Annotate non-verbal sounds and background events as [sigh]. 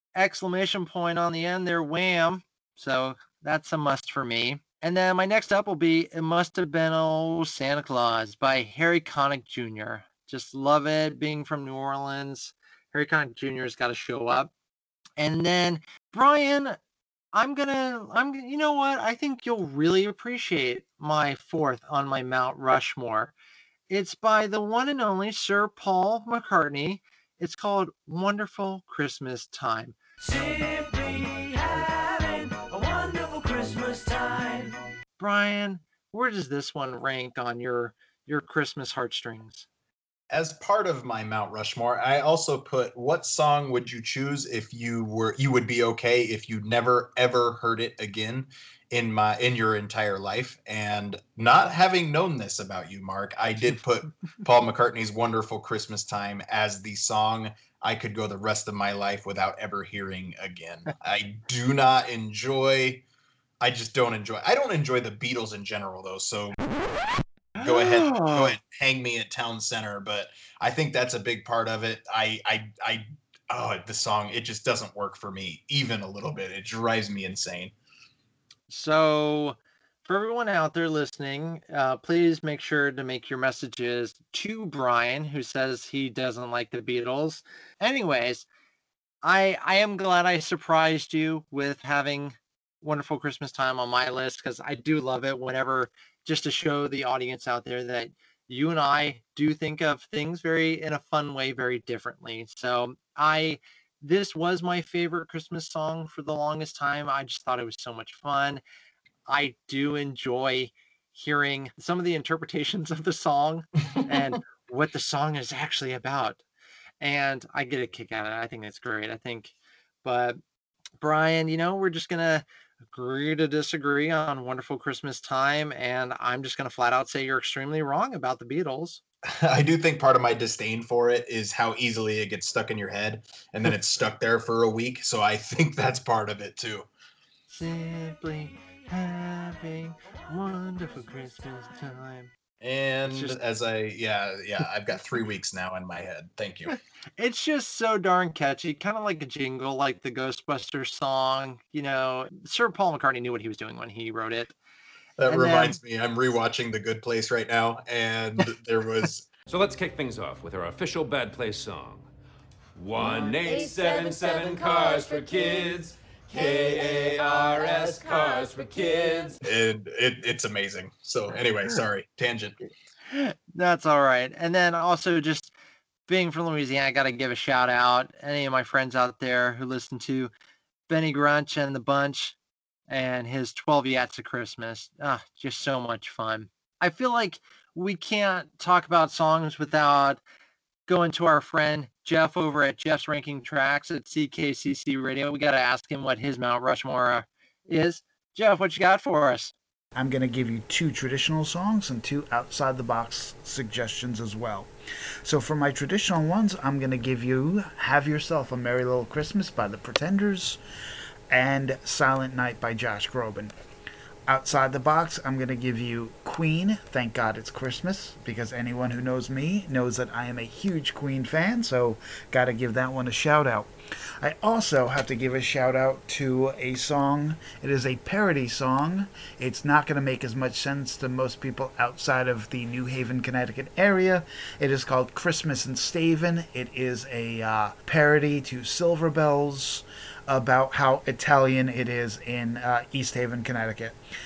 exclamation point on the end there, wham. So that's a must for me. And then my next up will be It Must Have Been Old Santa Claus by Harry Connick Jr. Just love it being from New Orleans. Harry Connick Jr. has got to show up. And then Bryan, I'm gonna, I'm, you know what? I think you'll really appreciate my fourth on my Mount Rushmore. It's by the one and only Sir Paul McCartney. It's called Wonderful Christmas Time. Simply having a wonderful Christmas time. Bryan, where does this one rank on your your Christmas heartstrings? As part of my Mount Rushmore, I also put what song would you choose if you were you would be okay if you never ever heard it again in my in your entire life and not having known this about you Mark, I did put Paul McCartney's Wonderful Christmas Time as the song I could go the rest of my life without ever hearing again. I do not enjoy I just don't enjoy. I don't enjoy the Beatles in general though, so go ahead go ahead hang me at town center but i think that's a big part of it. I i i oh the song it just doesn't work for me even a little bit. It drives me insane. So, for everyone out there listening, uh, please make sure to make your messages to Bryan, who says he doesn't like the Beatles. Anyways, I I am glad I surprised you with having Wonderful Christmas Time on my list because I do love it whenever just to show the audience out there that you and I do think of things very in a fun way, very differently. So I this was my favorite Christmas song for the longest time. I just thought it was so much fun. I do enjoy hearing some of the interpretations [laughs] of the song and [laughs] what the song is actually about. And I get a kick out of it. I think that's great. I think, but Bryan, you know, we're just going to agree to disagree on Wonderful Christmas Time. And I'm just going to flat out say you're extremely wrong about the Beatles. [laughs] i do think part of my disdain for it is how easily it gets stuck in your head and then it's stuck there for a week so i [laughs] think that's part of it too Simply having wonderful Christmas time. And just- as i yeah yeah i've got three weeks now in my head thank you [laughs] It's just so darn catchy, kind of like a jingle, like the Ghostbusters song. You know, Sir Paul McCartney knew what he was doing when he wrote it. that And then- reminds me i'm rewatching the good place right now and [laughs] there was So let's kick things off with our official Bad Place song. 1877 cars for kids. K A R S cars for kids. and it, it's amazing so anyway [laughs] sorry tangent That's all right. And then also just being from Louisiana, I got to give a shout out any of my friends out there who listen to Benny Grunch and the Bunch and his 12 Yats of Christmas. Ah, just so much fun. I feel like we can't talk about songs without going to our friend Jeff over at Jeff's Ranking Tracks at CKCC Radio. We got to ask him what his Mount Rushmore is. Jeff, what you got for us? I'm going to give you two traditional songs and two outside the box suggestions as well. So, for my traditional ones, I'm going to give you Have Yourself a Merry Little Christmas by the Pretenders and Silent Night by Josh Groban. Outside the box, I'm going to give you Queen, Thank God It's Christmas, because anyone who knows me knows that I am a huge Queen fan, so gotta give that one a shout out. I also have to give a shout out to a song. It is a parody song. It's not going to make as much sense to most people outside of the New Haven, Connecticut area. It is called Christmas in Staven. It is a uh, parody to Silver Bells about how Italian it is in uh, East Haven, Connecticut.